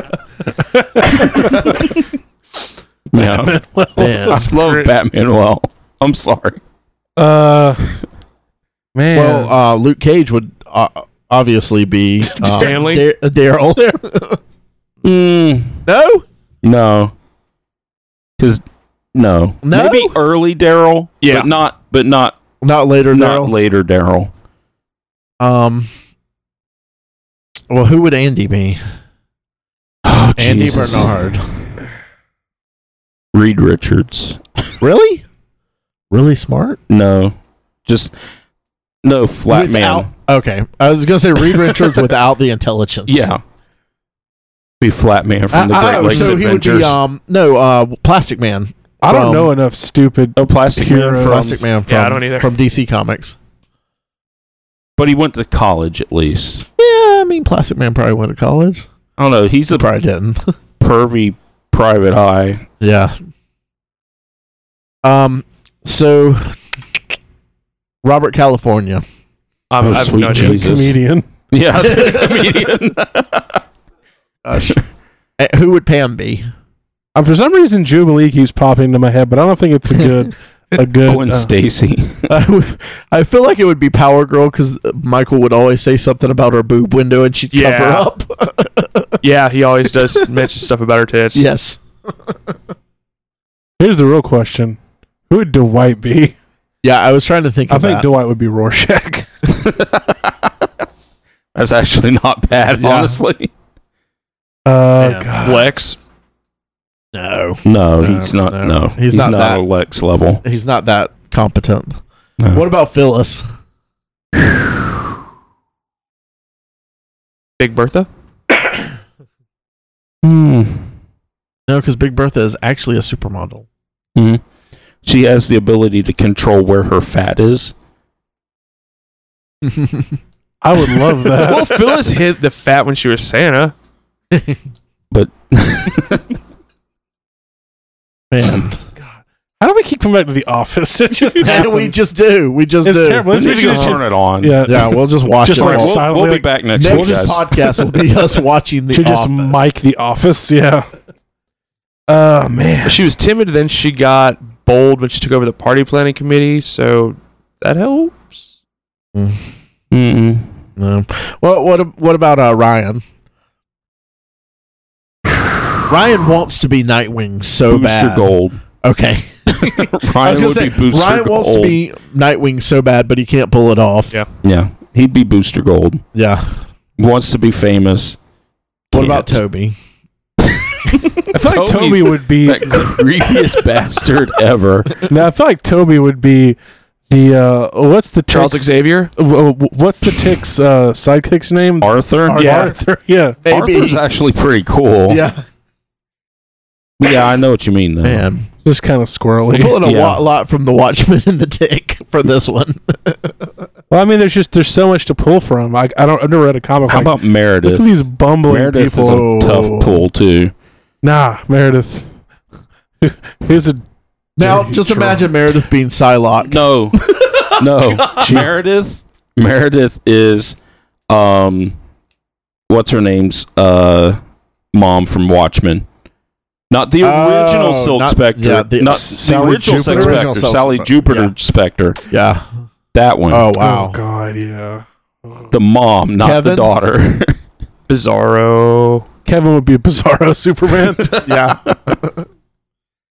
Man. I love Batman Well. I'm sorry. Uh, man. Well, uh, Luke Cage would uh, obviously be uh, Stanley? Dar- Daryl. Mm, no, no. Cuz no. No? Maybe early Daryl, Yeah. but not but not not later. not Daryl. later Daryl. Um. Well, who would Andy be? Oh, Andy Jesus. Bernard. Reed Richards. Really? Really smart. No. Just no flat Without- man. Okay, I was gonna say Reed Richards without the intelligence. Yeah. Be flat man from the I- Great I- Lakes so he would Adventures. be um no uh Plastic Man. I don't from- know enough stupid. oh, plastic Hero. man from, Plastic Man. From, Yeah, I don't either. From DC Comics. but he went to college at least. Yeah, I mean Plastic Man probably went to college. I don't know. He's a Probably didn't. pervy private eye. Yeah. Um. So, Robert California. I'm, Oh, I have sweet no idea. Jesus. comedian. Yeah, comedian. Gosh. Eh, Who would Pam be? Uh, for some reason, Jubilee keeps popping into my head, but I don't think it's a good a good. Gwen uh, Stacy. I would- I feel like it would be Power Girl because Michael would always say something about her boob window and she'd Yeah. cover up. Yeah, he always does mention stuff about her tits. yes. here's the real question: Who would Dwight be? Yeah, I was trying to think I of think that. Dwight would be Rorschach. That's actually not bad, Yeah. honestly. Uh, Damn. God. Lex. no. No, No, he's not. no. No, He's he's, not not, that- a Lex level. He's not that competent. No. What about Phyllis? Big Bertha. Hmm. No, because Big Bertha is actually a supermodel. hmm She has the ability to control where her fat is. I would love that. well, Phyllis hit the fat when she was Santa. Man, How do we keep coming back to the office? It just happens. we just do. We just It's do. terrible. Let's Maybe just go- you can turn it on. yeah, Yeah, we'll just watch Just it. like Walt- all. We'll, we'll silently- be back next, Next week, guys. podcast will be us watching the should just Office. mic the office. Yeah. Oh man. She was timid, then she got bold when she took over the party planning committee. So that helps. Mm-mm. No. Well, what ab- what about uh, Ryan? Ryan wants to be Nightwing so Booster bad. Gold. Okay. I was Ryan gonna would say, be Booster Ryan Gold. wants to be Nightwing so bad, but he can't pull it off. Yeah. yeah, he'd be Booster Gold. Yeah. Wants to be famous. What Can't. about Toby? I feel like Toby's- Toby would be. That creepiest bastard ever. No, I feel like Toby would be the uh, what's the Charles tick's- Xavier. w- w- What's the tick's uh, sidekick's name? Arthur. Ar- Yeah. Arthur. Yeah. Arthur's actually pretty cool. Yeah. yeah, I know what you mean though. Man, Just kind of we're squirrely. pulling a Yeah. wa- lot from the Watchmen and the Tick for this one. Well, I mean, there's just there's so much to pull from. I, I don't. I've never read a comic. How like, about look Meredith? at these bumbling Meredith people? is a tough pull too. Nah, Meredith. Here's a now, Dirty just troll. imagine Meredith being Psylocke. No, no. Meredith. Meredith is, um, what's her name's uh, mom from Watchmen? Not the Oh, original Silk not- Spectre. yeah, the- not Sally the original Silk Jupiter? Spectre. Original Silk Sally Spectre, Jupiter yeah. Spectre. Yeah. That one. Oh, wow. Oh God, yeah. The mom, not Kevin? the daughter. Bizarro. Kevin would be Bizarro Superman. yeah.